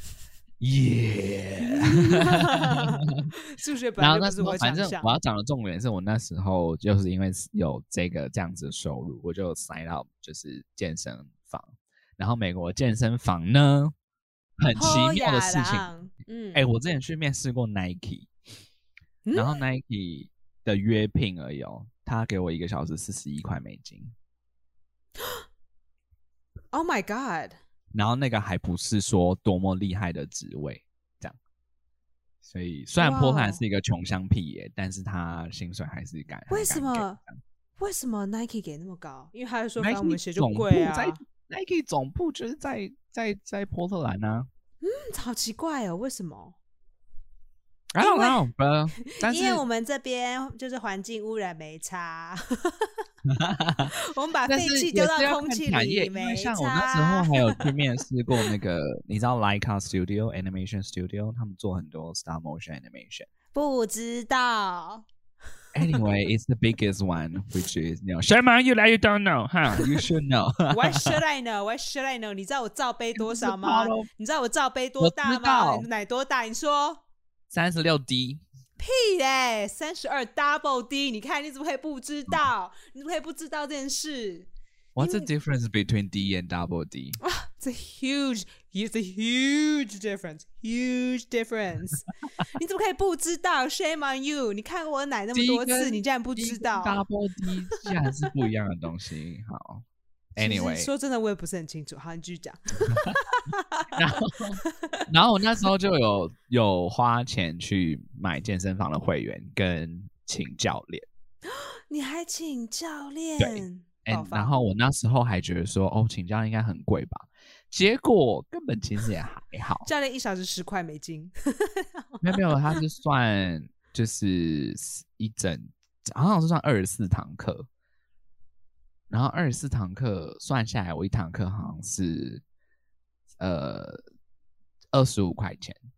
，yeah。数学本然来后那时就不是候我反想正象我。要讲的重点是我那时候就是因为是有这个这样子的收入，我就 sign up 就是健身房。然后美国健身房呢，很哦奇妙的事情，哎、情。嗯，我之前去面试过 Nike，、然后 Nike 的约聘而已哦，他给我一个小时四十一块美金， ，Oh my God，然后那个还不是说多么厉害的职位，这样。所以虽然哇哦波特兰是一个穷乡僻野，但是他薪水还是敢。为还什敢给么为什么 Nike 给那么高？因为他就说，反 Nike 正我们鞋就总部贵啊在，Nike 总部就是在在在波特兰啊。嗯好奇怪哦，为什么？ I don't know, bro. 但是因为我们这边就是环境污染没 差，我们把但废是气也丢是要到空看气产业，里，因为没像差。啊我那时候还有 去面试过那个，你知道 Leica Studio Animation Studio，他们做很多 stop motion animation。不知道， Anyway, it's the biggest one, which is you know, Sherman, you like you don't know, huh? You should know. Why should I know? Why should I know? 你知道我罩杯多少吗知道咯？你知道我罩杯我多知大吗道？奶多大？你说三十六 D，屁嘞！三十二 double D，你看你怎么可以不知道？你怎么可以不知道这件事 What's the difference between D and double D？ ？It's a huge, it's a huge difference, huge difference 。 你怎么可以不知道？Shame on you！你看过我奶那么多第一次，根你竟然不不知道。 double D 竟然是不一样的东西。好其实，Anyway，说真的，我也不是很清楚。好，你继续讲。然后，然后我那时候就有有花钱去买健身房的会员跟请教练。你还请教练？哎爆，发，然后我那时候还觉得说，哦，请教练应该很贵吧？结果根本其实也还好 教练一小时十块美金。没有没有，他是算就是一整，好像是算二十四堂课，然后二十四堂课算下来，我一堂课好像是呃二十五块钱，